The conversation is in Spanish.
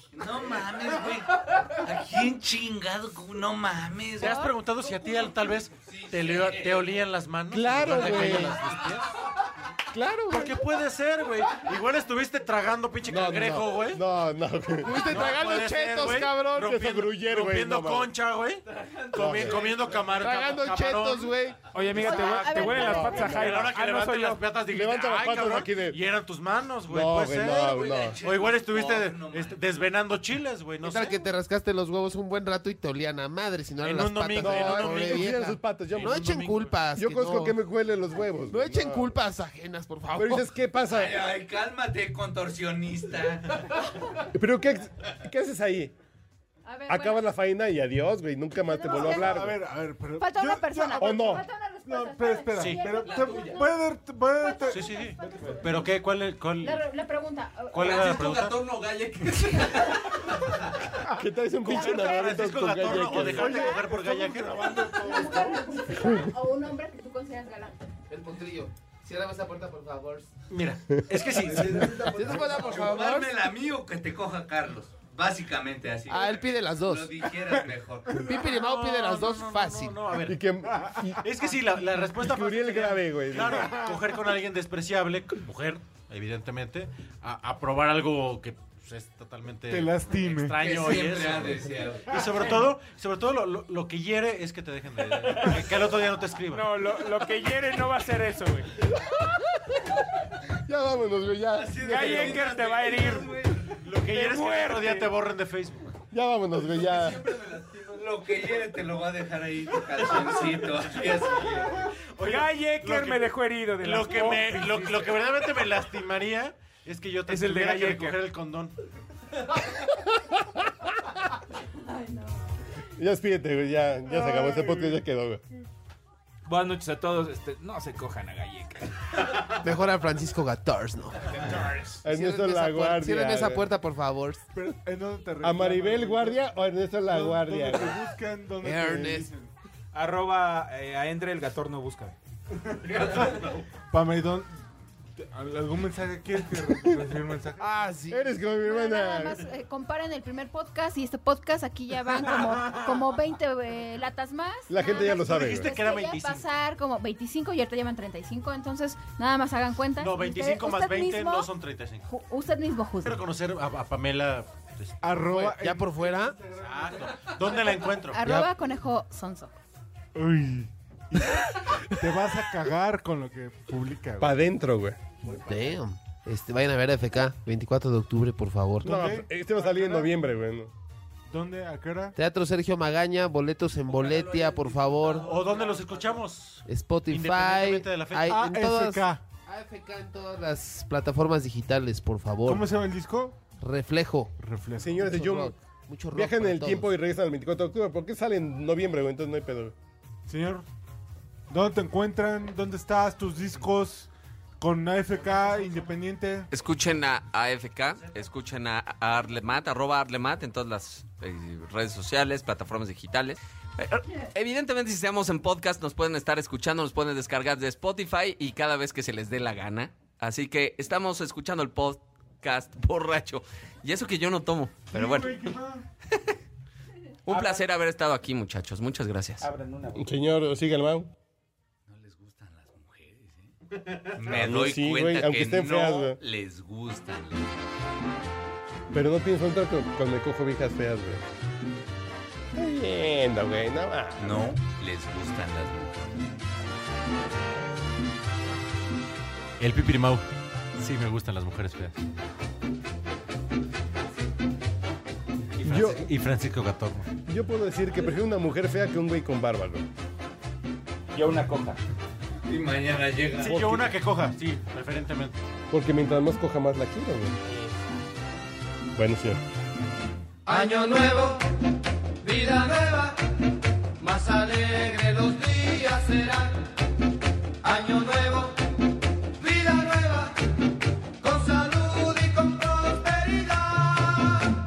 No mames, güey. ¿A quién chingado? No mames. ¿Te has güey. preguntado si a ti al- tal vez te, leo- te olían las manos? Claro, ¿Te güey. caían las dos pies? Claro, güey. Porque puede ser, güey. Igual estuviste tragando pinche cangrejo, güey. No, no, güey. Estuviste tragando puede ser, chetos, güey. cabrón. Rompiendo, Gruyer, güey, rompiendo no mames. concha, güey. Comi- comiendo camar- Tragando cama- camarón. chetos, güey. Oye, amiga, Oye, a te, te ver, huelen las pero- patas a Y a la Jairo. hora que Ah, no soy levantaste yo. las patas dijiste, Levanta las "Ay, patas cabrón", aquí de- Y eran tus manos, güey. No, puede güey, ser, no, güey. no. O igual estuviste No, no este, desvenando chiles, güey. No ¿Qué tal sé. que te rascaste los huevos un buen rato y te olían a madre si no eran En las un domingo, patas? de en la un pobre domingo. vieja. Giran sus patas. Yo, No un echen domingo, culpas. yo que conozco no. que me huelen los huevos. No güey, echen culpas ajenas, por favor. Pero dices, ¿qué Ay, pasa? ay, cálmate, contorsionista. ¿Pero qué, qué haces ahí? A ver, Acabas bueno. la faena y adiós, güey. Nunca más te Tenemos vuelvo a que- hablar, A güey. ver, a ver, pero. Falta yo- una yo- persona. ¿o no? Falta una respuesta. No, pero espérate. espera, Sí. pero La te- tuya. voy a dar, voy Pues, a dar- Sí, sí, sí. ¿Pero qué? ¿Cuál? es- cuál? La, la pregunta. a ver, ¿Cuál era la Francisco pregunta? Gatorno Galle. ¿Qué traes un pinche nadador Francisco con Gatorno o galletas? dejarte coger por gallaje? ¿Una mujer repugnante o un hombre que tú consideras galán? El potrillo. Cierra esa puerta, por favor. Mira, es que sí. Cierra esa puerta, por favor. Chupármela a mí o que te coja Carlos. Básicamente así. Ah, él pide las dos. Lo dijeras mejor. Pipi y Mau pide las dos No, no, no, fácil. No, no, a ver. Y que. Es que sí, la, la respuesta Y que Uriel sería, grave, güey. Claro, coger con alguien despreciable, con mujer, evidentemente, a, a probar algo que pues, es totalmente Te lastime. Que extraño y siempre eso. ha deseado. Y sobre todo, sobre todo lo, lo- lo que hiere es que te dejen de, que- que al otro día no te escriban. No, lo, lo que hiere no va a ser eso, güey. Ya vámonos, güey. Ya, Ya Yecker te va a herir. lo que hiere es que al otro día muerte. te borren de Facebook. ya vámonos, güey. Ya. Lo que llegue te lo va a dejar ahí tu calzoncito. Así es. Ya Yecker lo que- me dejó herido de Lo las que me, pompis, lo, dice. lo que verdaderamente me lastimaría es que yo te Es el de tuviera que Galleca. recoger el condón. Ya despídete, güey. Ya, ya se acabó este podcast. Ya quedó, güey. Buenas noches a todos. Este, no se cojan a Galleca. Mejor a Francisco Gatars, ¿no? Ernesto Cierren esa La puer- Cierren Guardia. esa güey. puerta, por favor. pero, ¿en dónde te ¿A reclaman, Maribel güey? Guardia o a Ernesto La ¿Dónde- Guardia? dónde güey? te buscan? ¿Dónde te Ernest. dicen? Arroba eh, a Endre el gatorno busca. Pame, ¿dónde- te- ¿algún mensaje? ¿Quieres que re- recibir un mensaje? Ah, sí. Eres como mi Bueno, nada hermana. más eh, comparen el primer podcast y este podcast. Aquí ya van como, como 20 eh, latas más. La gente Nada ya más lo sabe, dijiste güey. les que era quería 25. pasar como 25 y ahorita llevan 35. Entonces, nada más hagan cuenta. No, 25 más 20 no son 35. Usted mismo juzgue. Quiero conocer a, a Pamela. pues, Arroba. Ya por fuera. Exacto. ¿Dónde la encuentro? Arroba conejo sonso. Uy. Te vas a cagar con lo que publica, güey. Pa' adentro, güey. Damn. Este, vayan a ver a FK, 24 de octubre, por favor. No, ¿Dónde? este va a salir en noviembre, güey. ¿no? ¿Dónde? ¿A qué hora? Teatro Sergio Magaña, boletos en Boletia, por favor. ¿O dónde los escuchamos? Spotify. Independientemente de la fecha. hay- en todas, AFK. AFK en todas las plataformas digitales, por favor. ¿Cómo se llama el disco? Reflejo. Reflejo. Señores de Mucho Jumbo. rock, Mucho rock Viajan en para el todos. tiempo y regresan al 24 de octubre. ¿Por qué sale en noviembre, güey? Entonces no hay pedo, güey. Señor, ¿dónde te encuentran? ¿Dónde estás? ¿Tus discos? Con AFK Independiente. Escuchen a AFK, escuchen a Arlemat, arroba Arlemat en todas las eh, redes sociales, plataformas digitales. Eh, Evidentemente, si estamos en podcast, nos pueden estar escuchando, nos pueden descargar de Spotify y cada vez que se les dé la gana. Así que estamos escuchando el podcast borracho. Y eso que yo no tomo, pero bueno. Un placer haber estado aquí, muchachos. Muchas gracias. Señor, sigue el Mau. Me Ah, doy sí, güey, cuenta aunque que estén no feas, güey. les gustan. Pero no pienso entrar con, con me cojo viejas feas, güey. Está yendo, güey, no va. No les gustan las mujeres. El pipirimau. Sí, me gustan las mujeres feas. Y, Franci- Yo- y Francisco Gatorno. Yo puedo decir que prefiero una mujer fea que un güey con bárbaro. Yo una coja. Y mañana llega. Sí, yo una que coja, sí, preferentemente. Porque mientras más coja, más la quiero, güey. Bueno, señor. Año nuevo, vida nueva, más alegre los días serán. Año nuevo, vida nueva, con salud y con prosperidad.